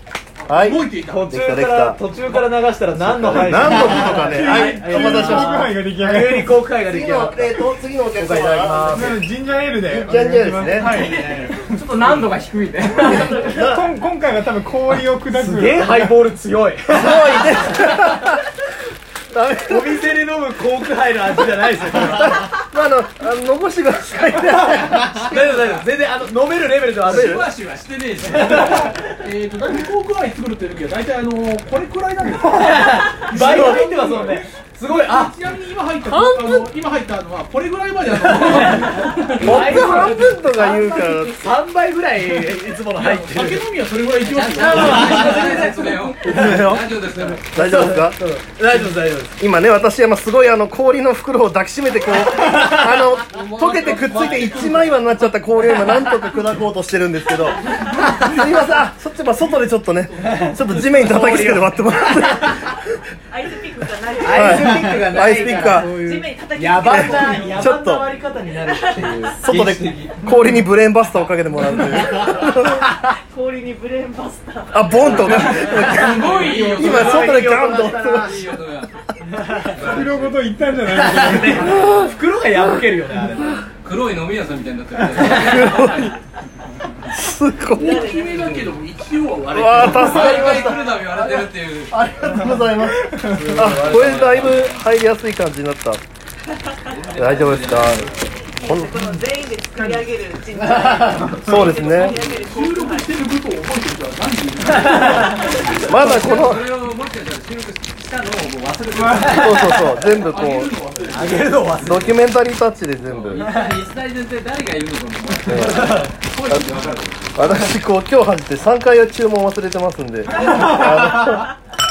はい動いていたで途き中たかできらた途中から流したら何の配何のことかねはいはいお待たせしまはしたいが出来上が急にる公開ができ次上がっのたえーと次のお客様いただきまなのでジンジャーエールでジンジャーエールですねお願いしちょっと難度が低いねますはいこん今回は多分氷を砕くすげえハイボール強いすごいです ダメお店で飲むコークハイの味じゃないですよこれはまああのあの残してくださいね大丈夫大丈夫全然あの飲めるレベルではあるシュワシュワして ねえしえっと大体航空はいつ来るって言うけど大体あのこれくらいなんですよ倍は入ってますもんねすごいあちなみに今入ったあの今入ったのはこれぐらいまであ の僕半分とか言うから3倍ぐらいいつもの入って酒る飲みはそれぐらい行きますよ大丈夫ですよ。大丈夫ですか大丈夫です大丈夫です今ね私今すごいあの氷の袋を抱きしめてこ うあの溶けてくっついて一枚岩になっちゃった氷 を今なんとか砕こうとしてるんですけどすいませんあそっちまあ外でちょっとねちょっと地面に叩きつけて割ってもらってアイスピックがな いアイスピックがアなイスピいッかクらがそう地いう面に叩きつけて野蛮な野ちょっ蛮とな割り方になるっていう外で氷にブレーンバスターをかけてもらう という氷にブレーンバスターあボンとねすごいいい音今外でガンといい音が。袋ごと言ったんじゃないですか袋が破けるよねあれ黒い飲み屋さんみたいになってる。すごい大きめだけど一応は割れてるうわー助かりま毎回した来るたび笑ってるっていう。ありがとうございます。あ、これだいぶ入りやすい感じになった。大丈夫です か。こんこの全員で作り上げる人材 そうですね。収録してることを覚えてる人は何人いるまだこのそ、れを覚えてる人は収録したのをもう忘れてる。そうそうそう、全部こう、あげるの忘れドキュメンタリータッチで全部。一大先生誰がいるのかも。声聞いてわかる。私こう、今日初めて三回注文忘れてますんで。あ